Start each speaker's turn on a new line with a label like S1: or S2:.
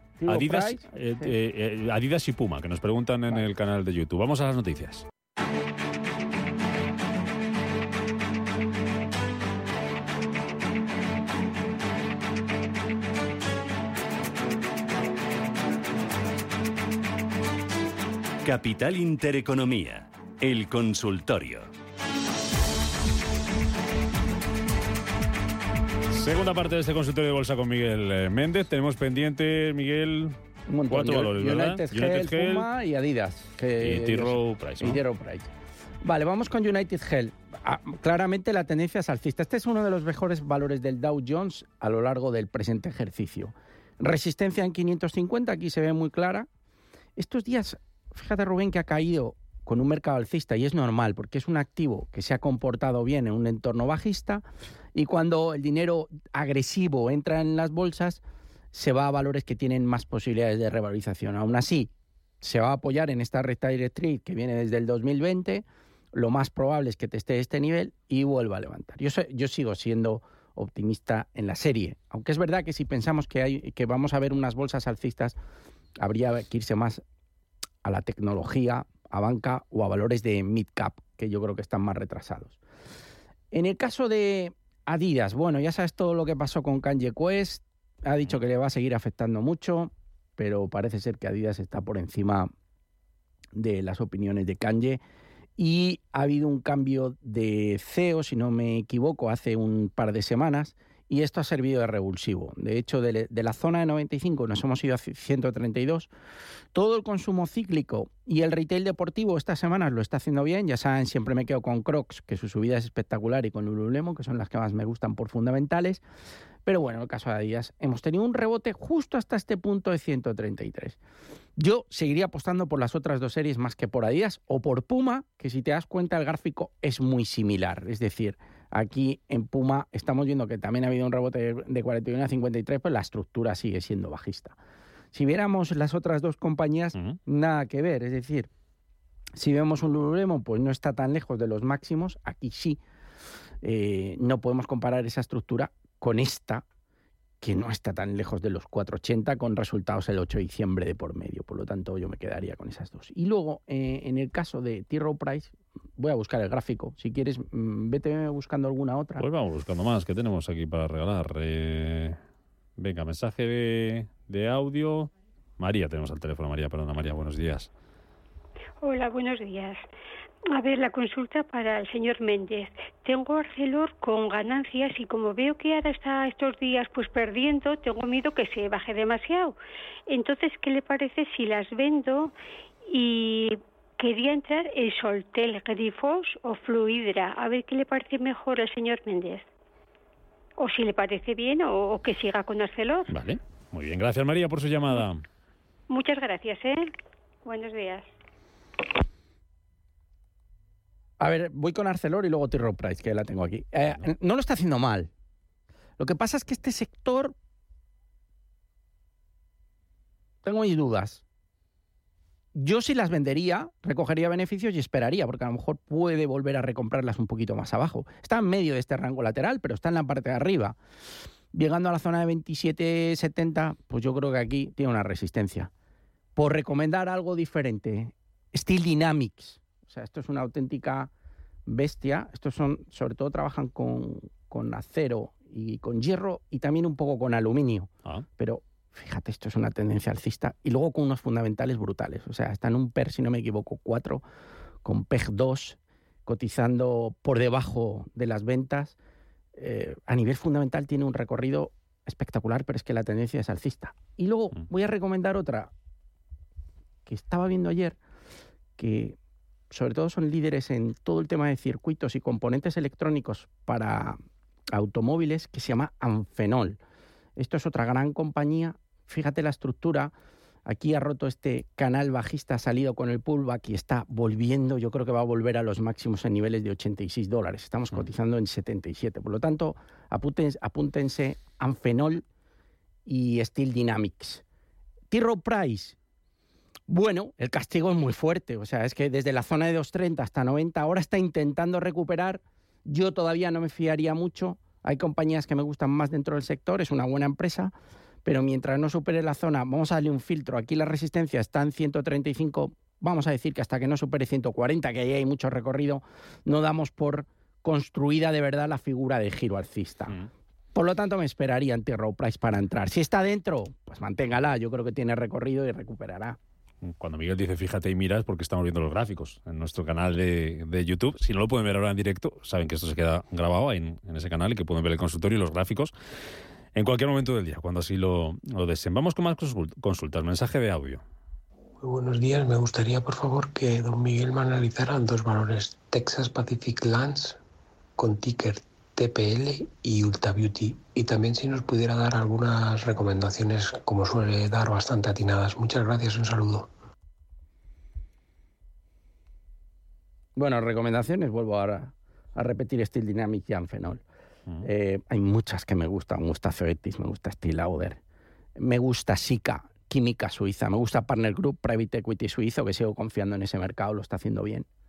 S1: Adidas, eh, eh, Adidas y Puma, que nos preguntan en el canal de YouTube. Vamos a las noticias.
S2: Capital Intereconomía el consultorio.
S1: Segunda parte de este consultorio de bolsa con Miguel eh, Méndez. Tenemos pendiente, Miguel, cuatro valores, ¿verdad?
S3: United, Health, Puma y Adidas.
S1: Que, y T. Price.
S3: Y Price. Vale, vamos con United Health. Ah, claramente la tendencia es alcista. Este es uno de los mejores valores del Dow Jones a lo largo del presente ejercicio. Resistencia en 550, aquí se ve muy clara. Estos días, fíjate Rubén, que ha caído con un mercado alcista y es normal porque es un activo que se ha comportado bien en un entorno bajista y cuando el dinero agresivo entra en las bolsas se va a valores que tienen más posibilidades de revalorización. Aún así, se va a apoyar en esta recta directriz que viene desde el 2020, lo más probable es que te esté este nivel y vuelva a levantar. Yo, sigo siendo optimista en la serie, aunque es verdad que si pensamos que vamos a ver unas bolsas alcistas, habría que irse más a la tecnología, a banca o a valores de mid cap, que yo creo que están más retrasados. En el caso de Adidas, bueno, ya sabes todo lo que pasó con Kanye Quest, ha dicho que le va a seguir afectando mucho, pero parece ser que Adidas está por encima de las opiniones de Kanye y ha habido un cambio de CEO, si no me equivoco, hace un par de semanas y esto ha servido de revulsivo. De hecho, de, la zona de 95 nos hemos ido a 132. Todo el consumo cíclico y el retail deportivo esta semana lo está haciendo bien. Ya saben, siempre me quedo con Crocs, que su subida es espectacular, y con Lululemon, que son las que más me gustan por fundamentales. Pero bueno, en el caso de Adidas, hemos tenido un rebote justo hasta este punto de 133. Yo seguiría apostando por las otras dos series más que por Adidas o por Puma, que si te das cuenta el gráfico es muy similar. Es decir, aquí en Puma estamos viendo que también ha habido un rebote de 41 a 53, pero la estructura sigue siendo bajista. Si viéramos las otras dos compañías, nada que ver. Es decir, si vemos un Lululemon, pues no está tan lejos de los máximos. Aquí sí. Eh, no podemos comparar esa estructura con esta, que no está tan lejos de los 4,80, con resultados el 8 de diciembre de por medio. Por lo tanto, yo me quedaría con esas dos. Y luego, eh, en el caso de T. Price, voy a buscar el gráfico. Si quieres, mm, vete buscando alguna otra.
S1: Pues vamos buscando más, que tenemos aquí para regalar. Eh, venga, mensaje de, audio. María, tenemos al teléfono. María, perdona, María, buenos días.
S4: Hola, buenos días. A ver, la consulta para el señor Méndez. Tengo Arcelor con ganancias y como veo que ahora está estos días pues perdiendo, tengo miedo que se baje demasiado. Entonces, ¿qué le parece si las vendo y quería entrar en Soltel, Grifos o Fluidra? A ver qué le parece mejor al señor Méndez. O si le parece bien o, o que siga con Arcelor.
S1: Vale, muy bien. Gracias María por su llamada.
S4: Muchas gracias, ¿eh? Buenos días.
S3: A ver, voy con Arcelor y luego T. Price, que la tengo aquí. Eh, no lo está haciendo mal. Lo que pasa es que este sector. Tengo mis dudas. Yo sí las vendería, recogería beneficios y esperaría, porque a lo mejor puede volver a recomprarlas un poquito más abajo. Está en medio de este rango lateral, pero está en la parte de arriba. Llegando a la zona de 27.70, pues yo creo que aquí tiene una resistencia. Por recomendar algo diferente, Steel Dynamics o sea, esto es una auténtica bestia. Estos son, sobre todo trabajan con, acero y con hierro y también un poco con aluminio. Ah. Pero fíjate, esto es una tendencia alcista. Y luego con unos fundamentales brutales. O sea, está en un PER, si no me equivoco, 4, con PEG 2, cotizando por debajo de las ventas. Eh, a nivel fundamental tiene un recorrido espectacular, pero es que la tendencia es alcista. Y luego mm. voy a recomendar otra que estaba viendo ayer, que sobre todo son líderes en todo el tema de circuitos y componentes electrónicos para automóviles que se llama Anfenol. Esto es otra gran compañía. Fíjate la estructura. Aquí ha roto este canal bajista, ha salido con el pullback y está volviendo. Yo creo que va a volver a los máximos en niveles de 86 dólares. Estamos mm. cotizando en 77. Por lo tanto, apúntense, apúntense Anfenol y Steel Dynamics. Tiro Price, bueno, el castigo es muy fuerte, o sea, es que desde la zona de 2.30 hasta 90 ahora está intentando recuperar. Yo todavía no me fiaría mucho. Hay compañías que me gustan más dentro del sector, es una buena empresa, pero mientras no supere la zona, vamos a darle un filtro. Aquí la resistencia está en 135, vamos a decir que hasta que no supere 140, que ahí hay mucho recorrido, no damos por construida de verdad la figura de giro alcista. Mm. Por lo tanto, me esperaría en T-Row Price para entrar. Si está dentro, pues manténgala. Yo creo que tiene recorrido y recuperará
S1: cuando Miguel dice fíjate y miras, porque estamos viendo los gráficos en nuestro canal de, YouTube. Si no lo pueden ver ahora en directo, saben que esto se queda grabado en, ese canal y que pueden ver el consultorio y los gráficos en cualquier momento del día, cuando así lo, lo deseen. Vamos con más consultas. Mensaje de audio.
S5: Muy buenos días. Me gustaría, por favor, que don Miguel me analizara dos valores. Texas Pacific Lands con ticker TPL y Ulta Beauty. Y también si nos pudiera dar algunas recomendaciones, como suele dar bastante atinadas. Muchas gracias, un saludo.
S3: Bueno, recomendaciones, vuelvo ahora a repetir Steel Dynamics y Anfenol.
S1: Mm.
S3: Eh, hay muchas que me gustan. Me gusta Zoetis, me gusta Steel Lauder, me gusta Sika, Química Suiza, me gusta Partner Group, Private Equity Suizo, que sigo confiando en ese mercado, lo está haciendo bien.